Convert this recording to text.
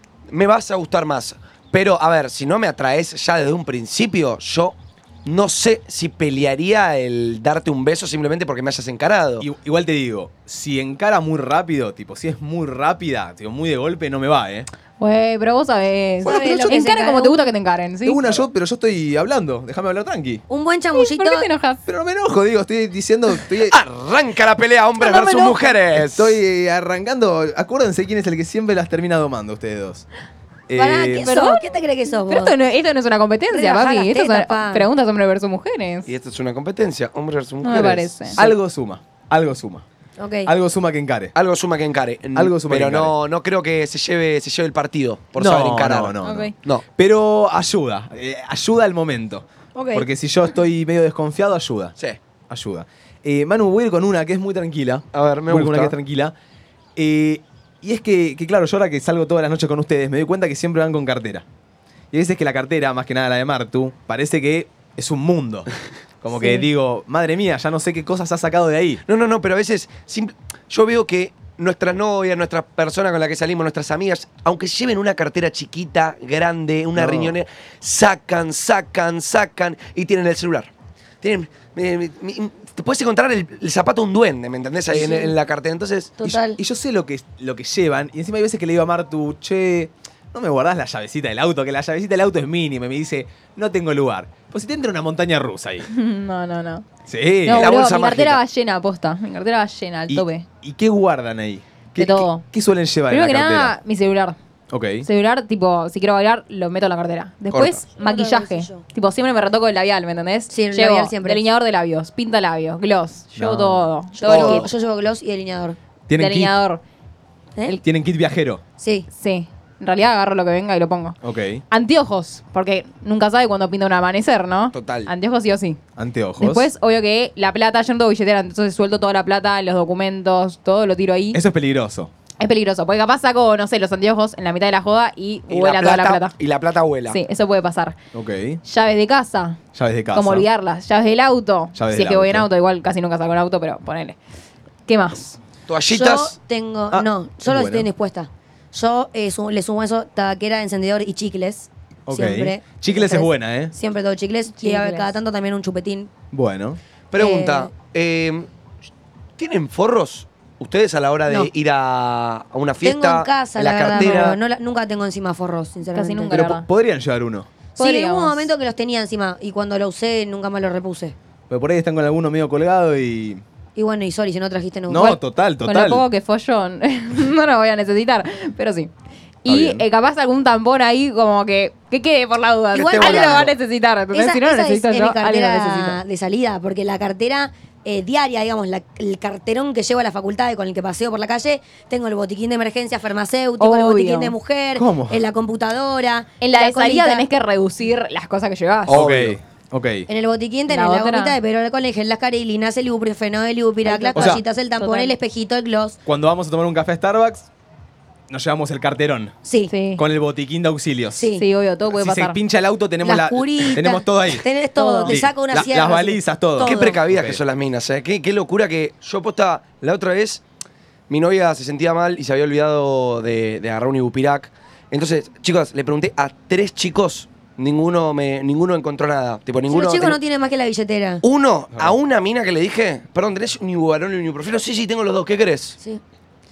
me vas a gustar más. Pero, a ver, si no me atraes ya desde un principio, yo no sé si pelearía el darte un beso simplemente porque me hayas encarado. I- Igual te digo, si encara muy rápido, tipo, si es muy rápida, tipo, muy de golpe, no me va, ¿eh? Güey, pero vos sabés. Bueno, pero yo- Encaren como te gusta que te encaren, ¿sí? Tengo una yo, pero yo estoy hablando, déjame hablar tranqui. Un buen ¿Por chamullito. qué te enojas? Pero no me enojo, digo, estoy diciendo, estoy, Arranca la pelea, hombres No, no me versus enojo. mujeres. estoy eh, arrancando. Acuérdense quién es el que siempre las termina domando, ustedes dos. Pará, Eh, ¿qué ¿perdón? sos? ¿Qué te crees que sos Pero vos? esto no, esto no es una competencia, Rebajá papi. las Estas son tetas, pa. preguntas hombre versus mujeres. Y esta es una competencia, hombres versus No me mujeres. parece. algo suma, algo suma. Ok. Algo suma que encare. Algo suma que encare. N- Algo suma Mm, pero que encare. no, no creo que se lleve, se lleve el partido por no, saber encarar. No, no, no. Ok. No. Pero ayuda, eh, ayuda al momento. Ok. Porque si yo estoy medio desconfiado, ayuda. Sí. Ayuda. Eh, Manu, voy a ir con una que es muy tranquila. A ver, me Voy con gusta. una que es tranquila. Eh, y es que, que, claro, yo ahora que salgo todas las noches con ustedes, me doy cuenta que siempre van con cartera. Y a veces que la cartera, más que nada la de Martu, parece que es un mundo. Como que Sí. digo, madre mía, ya no sé qué cosas has sacado de ahí. No, no, no, pero a veces simp- yo veo que nuestra novia, nuestra persona con la que salimos, nuestras amigas, aunque lleven una cartera chiquita, grande, una No. riñonera, sacan, sacan, sacan y tienen el celular. Tienen, me- me- me- te puedes encontrar el, el zapato de un duende, ¿me entendés? Ahí en, Sí. en la cartera. Entonces, Y yo- Total. Y yo, sé lo que, lo que llevan. Y encima hay veces que le digo a Martu, che, no me guardás la llavecita del auto, que la llavecita del auto es mínima. Y me dice, no tengo lugar. Pues si te entra una montaña rusa ahí. No, no, no. Sí. no, la boludo, bolsa mi cartera mágica. va llena, aposta. Mi cartera va llena, al ¿Y, tope. ¿Y qué guardan ahí? ¿Qué, De todo. qué- qué suelen llevar Primero en que la cartera? nada, mi celular. Ok. Celular, tipo, si quiero bailar, lo meto en la cartera. Después, Corta. Yo maquillaje. creo que soy yo. Tipo, siempre me retoco el labial, ¿me entendés? Sí, el Llevo labial siempre. Delineador de labios, pinta labios, gloss. Llevo No. todo. Yo, Todo el llevo, kit. yo llevo gloss y delineador. ¿Tienen kit? Delineador. ¿Eh? El- Tienen kit viajero. Sí. Sí. En realidad agarro lo que venga y lo pongo. Ok. Anteojos, porque nunca sabe cuándo pinta un amanecer, ¿no? Total. Anteojos sí o sí. Anteojos. Después, obvio que la plata, yo no tengo billetera, entonces suelto toda la plata, los documentos, todo lo tiro ahí. Eso es peligroso. Es peligroso, porque capaz saco, no sé, los anteojos en la mitad de la joda y, y vuela toda la plata. Y la plata vuela. Sí, eso puede pasar. Ok. Llaves de casa, Llaves de casa. como olvidarlas. Llaves del auto, Llaves si del es que voy en auto. auto, igual casi nunca saco el auto, pero ponele. ¿Qué más? Toallitas. Yo tengo. Ah, no, es yo lo bueno. estoy indispuesta. Yo eh, su- le sumo eso, tabaquera, encendedor y chicles. Ok. Siempre. Chicles es Tres. buena, ¿eh? Siempre todo chicles. Y a- Chicles. cada tanto también un chupetín. Bueno. Pregunta. eh, ¿Tienen forros ustedes a la hora de No. ir a, a una fiesta? tengo en casa, a la, la, verdad, cartera. pero no la- nunca tengo encima forros, sinceramente. nunca. Pero Claro. po- podrían llevar uno. Sí, hubo Podríamos. un momento que los tenía encima y cuando lo usé nunca más lo repuse. Pero por ahí están con alguno medio colgado y. Y bueno, y sorry, si no trajiste nunca. No, total, Con total. lo poco que follo, no lo voy a necesitar, pero sí. Y bien. eh, capaz algún tambor ahí como que, que quede por la duda. Igual alguien lo va a volando. necesitar, ¿entendés? Esa, si no lo esa es necesito eh, yo, mi alguien lo necesita. cartera de salida, porque la cartera eh, diaria, digamos, la- el carterón que llevo a la facultad y con el que paseo por la calle, tengo el botiquín de emergencia farmacéutico, el Obvio. botiquín de mujer, ¿Cómo? en la computadora. En la de salida colita. tenés que reducir las cosas que llevas. Oh. Ok, Obvio. ok. En el botiquín tenés La la, otra. gomita de perol alcohol, el gel, las carilinas, el ibuprofeno, el ibupirac, las O sea, toallitas, el tampón, total. el espejito, el gloss. Cuando vamos a tomar un café a Starbucks, nos llevamos el carterón Sí. Sí. con el botiquín de auxilios. Sí. Sí, obvio, todo puede si se pasar. pincha el auto, tenemos, Las la, curitas. tenemos todo ahí. Tenés todo. Te Sí. saco una La- sierra. las sí. baliza, todo. Qué Todo. precavidas Ok. que son las minas, ¿eh? Qué, qué locura que yo posta la otra vez, mi novia se sentía mal y se había olvidado de, de agarrar un ibupirac. Entonces, chicos, le pregunté a tres chicos, ninguno me, ninguno encontró nada. Tipo, Si ninguno. los chicos tenía- no tienen más que la billetera. Uno, a una mina que le dije, perdón, ¿tenés un ibubarón y un ibuprofeno? Sí, sí, tengo los dos, ¿qué querés? Sí.